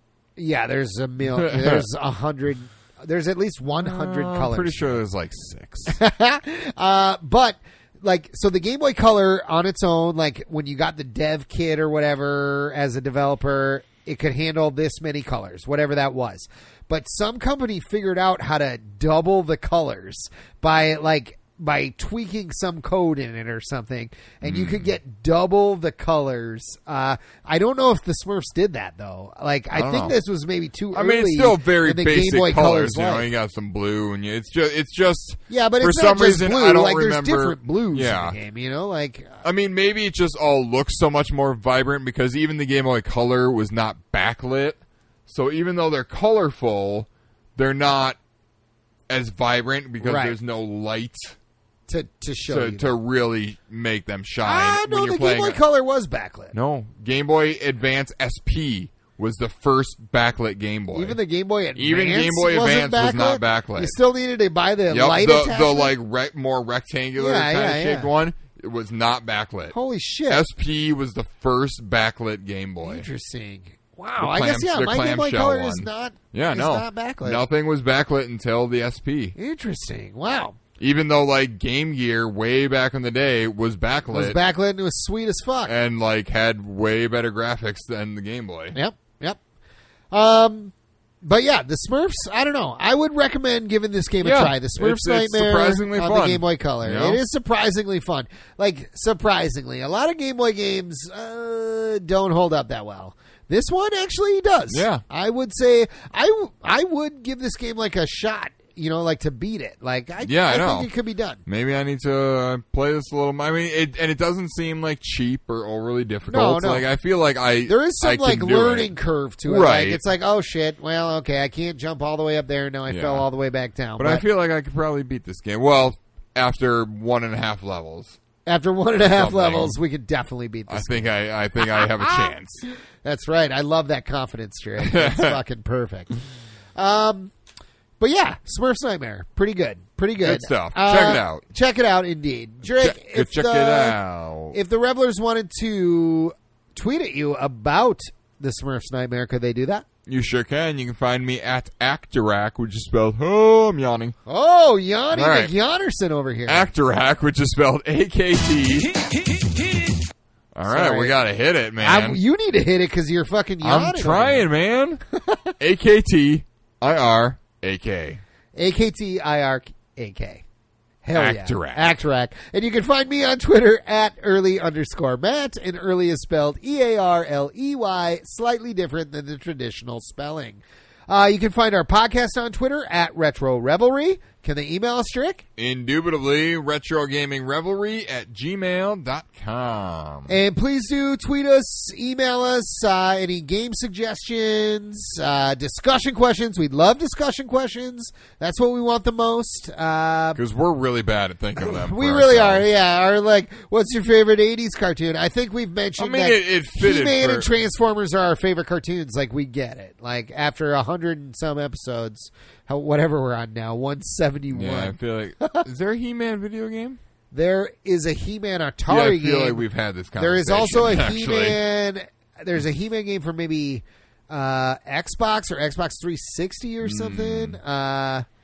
yeah, there's a mil there's a hundred there's at least one hundred Uh, I'm colors. pretty sure there's like six. uh, but like so the game boy color on its own like when you got the dev kit or whatever as a developer it could handle this many colors whatever that was but some company figured out how to double the colors by like by tweaking some code in it or something and you Hmm. could get double the colors uh, i don't know if the smurfs did that though like i, don't think know. this was maybe too I mean, it's early still very in the basic game boy colors. colors, You know, life. you got some blue, and you, it's just it's just Yeah, but for it's some not just reason blue. I don't like, remember. There's different blues yeah, in the game, you know. Like, uh, I mean, maybe it just all looks so much more vibrant because even the Game Boy Color was not backlit. So even though they're colorful, they're not as vibrant because Right. there's no light to to show to, you. to really make them shine ah, when no, you're the Game playing. Boy Color was backlit. no, Game Boy Advance SP was the first backlit Game Boy. Even the Game Boy Advance, Even Game Boy wasn't Advance was not backlit. You still needed to buy the Yep, light the, the attachment? like rec- more rectangular Yeah, kind of yeah, Oh, shaped yeah. one it was not backlit. Holy shit! SP was the first backlit Game Boy. Interesting. The Wow, I clam- guess yeah. the My Game Boy clamshell Color is one. not. Yeah, is no, not backlit. Nothing was backlit until the SP. Interesting. Wow, Even though like Game Gear way back in the day was backlit it was backlit and it was sweet as fuck. and like had way better graphics than the Game Boy. Yep, yep. Um, but yeah, the Smurfs. I don't know. I would recommend giving this game Yeah, a try. The Smurfs it's- it's Nightmare surprisingly on fun, the Game Boy Color. you know? It is surprisingly fun. Like surprisingly, a lot of Game Boy games uh, don't hold up that well. This one actually does. Yeah. I would say I w- I would give this game like a shot. You know, like to beat it. Like I Yeah, I I, know. think it could be done. Maybe I need to uh, play this a little. I mean, it, and it doesn't seem like cheap or overly difficult. No, no. Like I feel like I There is I some can like do learning it. curve to it. Right. Like, it's like, oh shit, well, okay, I can't jump all the way up there. No, I Yeah. fell all the way back down. But I feel like I could probably beat this game. Well, after one and a half levels, After one and a half Something. levels, we could definitely beat I this. Ah! think I, I think I have a chance. That's right. I love that confidence, Jared. That's fucking perfect. Um, but yeah, Smurfs Nightmare, pretty good, pretty good, Uh, Good stuff. Check it out. Check it out, indeed, Drake. check if check the, it out. If the revelers wanted to tweet at you about the Smurfs Nightmare, could they do that? you sure can. You can find me at Actorac, which is spelled oh, I'm yawning. Oh, Yanni All right. McYonnerson over here. Actorac, which is spelled A K T. All right, Sorry. we gotta hit it, man. I, you need to hit it because you're fucking yawning. I'm over trying, man. A K T I R A K. here. AKT IRK. Hell Actorac. yeah. Actorac. And you can find me on Twitter at early underscore Matt. And early is spelled E A R L E Y, slightly different than the traditional spelling. Uh, you can find our podcast on Twitter at Retro Revelry. Can they email us, Strick? Indubitably, retro gaming revelry at gmail.com. And please do tweet us, email us uh, any game suggestions, uh, discussion questions. We love discussion questions. That's what we want the most. Uh, Because we're really bad at thinking of them. we for really are, ourselves. yeah. Or like, what's your favorite '80s cartoon? I think we've mentioned. I mean, that it- it fitted He-Man for- and Transformers are our favorite cartoons. Like, we get it. Like after a hundred and some episodes, how, whatever we're on now, one seventy one. Yeah, I feel like. is there a He Man video game? There is a He-Man yeah, I Atari feel game. like we've had this conversation. There is also a actually. He-Man. There's a He-Man game for maybe uh, Xbox or Xbox 360 or something. Uh,